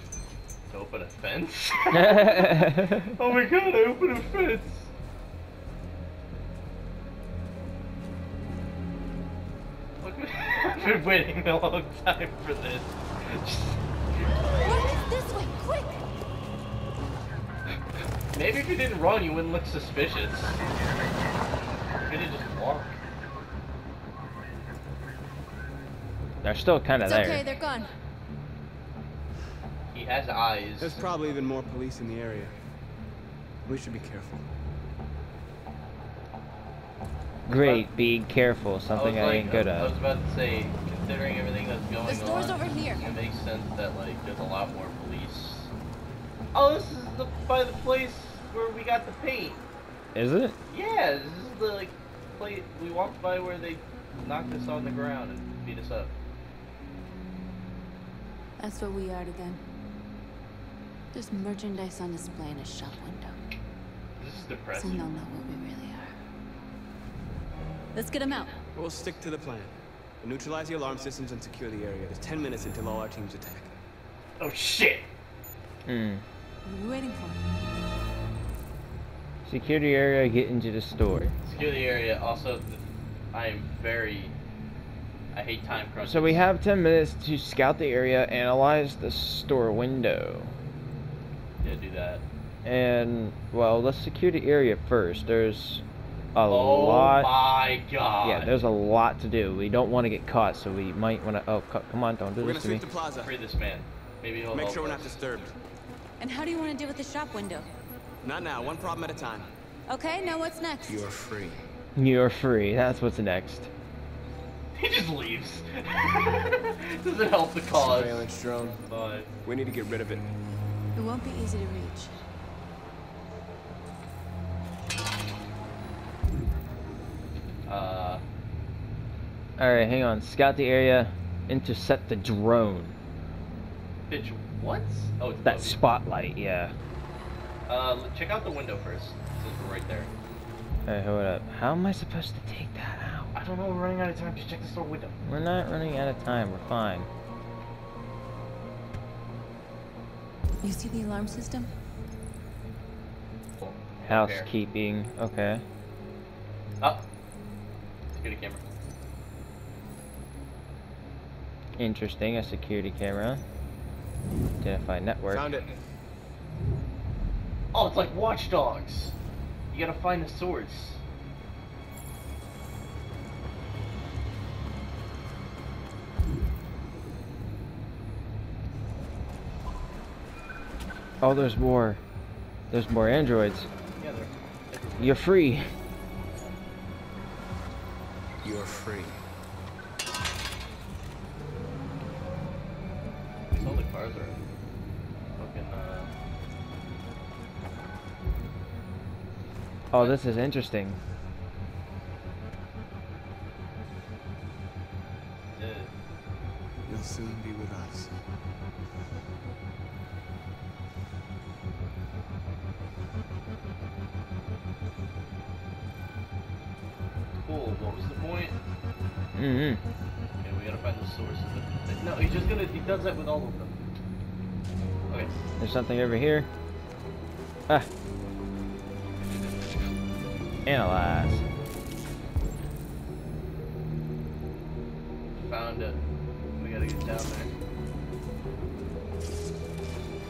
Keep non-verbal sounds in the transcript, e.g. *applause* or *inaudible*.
To open a fence? *laughs* *laughs* oh my god, I opened a fence! Look, *laughs* I've been waiting a long time for this. Marcus, this way, quick! Maybe if you didn't run, you wouldn't look suspicious. You could just walk. They're still kind of there. okay, they're gone. He has eyes. There's probably even more police in the area. We should be careful. Great, be careful. Something I, was like- ain't good at. I was about to say, considering everything that's going on, The store's on, over here. it makes sense that like there's a lot more police. Oh, this is the by the place where we got the paint. Is it? Yeah, this is the like place we walked by where they knocked us on the ground and beat us up. That's what we are to them. There's merchandise on display in a shop window. This is So depressing. they'll know what we really are. Let's get them out. We'll stick to the plan. We'll neutralize the alarm systems and secure the area. There's 10 minutes until all our teams attack. Oh shit! Hmm. What are we waiting for? Security area. Get into the store. Secure the area. Also, I am very. I hate time crunches. So we have 10 minutes to scout the area, analyze the store window. Yeah, do that. And, well, let's secure the area first. There's a oh lot. my god. Yeah, there's a lot to do. We don't want to get caught, so we might want to. Oh, come on, don't do We're this gonna to me. sweep the plaza. Free this man. Maybe he'll Make help sure we're not disturbed. And how do you want to deal with the shop window? Not now, one problem at a time. Okay, now what's next? You're free. You're free. That's what's next. He just leaves. *laughs* Doesn't help the cause. Surveillance drone. But we need to get rid of it. It won't be easy to reach. Uh. Alright, hang on. Scout the area. Intercept the drone. Bitch, what? Oh, that spotlight, yeah. Uh, check out the window first. It's right there. Alright, hold up. How am I supposed to take that I don't know. We're running out of time. Just check the store window. We're not running out of time. We're fine. You see the alarm system? Cool. Repair. Housekeeping. Okay. Oh. Up. Security camera. Interesting. A security camera. Identify network. Found it. Oh, it's like Watch Dogs. You gotta find the source. Oh, there's more. There's more androids. Yeah. You're free. You're free. These all cars are fucking. Uh, Oh, this is interesting. You'll soon be with us. Mm-hmm. Okay, we gotta find the source of it. No, he's just gonna. He does that with all of them. Okay. There's something over here. Ah. Analyze. Found it. We gotta get down there.